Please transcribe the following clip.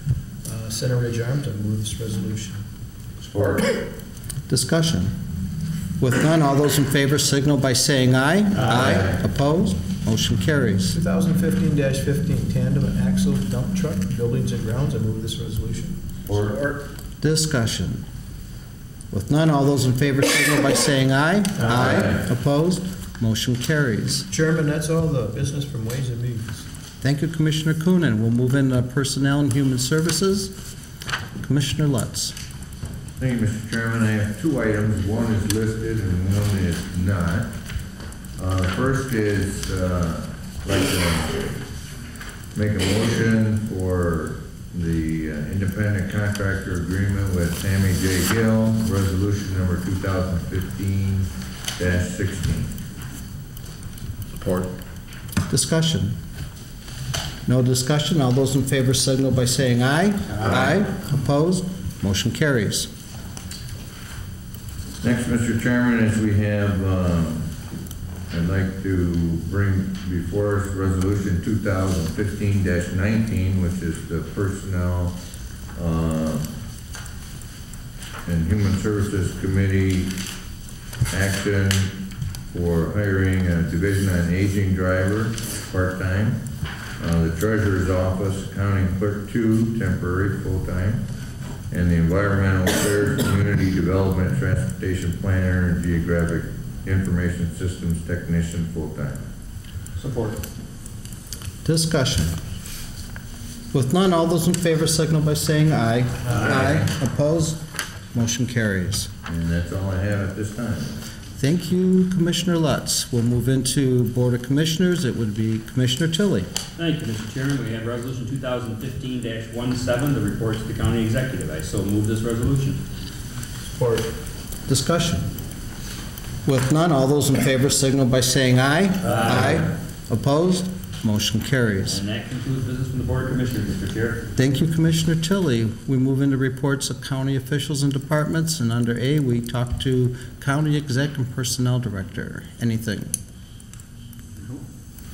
uh, Center Ridge Arms. I move this resolution. Support. Discussion. With none, all those in favor signal by saying aye. Aye. Opposed? Motion carries. 2015-15 tandem axle dump truck, buildings and grounds. I move this resolution. Support. Discussion. With none, all those in favor signal by saying aye. Aye. Opposed? Motion carries. Chairman, that's all the business from Ways and Means. Thank you, Commissioner Coonan. We'll move into Personnel and Human Services. Commissioner Lutz. Thank you, Mr. Chairman. I have two items. One is listed and one is not. Uh, First is, uh, I'd like to make a motion for the uh, independent contractor agreement with Sammy J. Gill, resolution number 2015-16. Support. Discussion. No discussion. All those in favor signal by saying aye. Aye. Opposed? Motion carries. Next, Mr. Chairman, is we have, um, I'd like to bring before us Resolution 2015-19, which is the Personnel uh, and Human Services Committee action for hiring a Division on Aging driver, part-time. Uh, The Treasurer's Office, Accounting Clerk Two, temporary, full-time. And the Environmental Affairs, Community Development, Transportation Planner, and Geographic Information Systems Technician, full-time. Support. Discussion. With none, all those in favor signal by saying aye. Aye. Opposed? Motion carries. And that's all I have at this time. Thank you, Commissioner Lutz. We'll move into Board of Commissioners. It would be Commissioner Tilly. Thank you, Mr. Chairman. We have Resolution 2015-17, the reports to the county executive. I so move this resolution. Support. Discussion. With none, all those in favor signal by saying aye. Aye. Opposed? Motion carries. And that concludes business from the Board of Commissioners, Mr. Chair. Thank you, Commissioner Tilly. We move into reports of county officials and departments, and under A, we talk to County Exec and Personnel Director. Anything?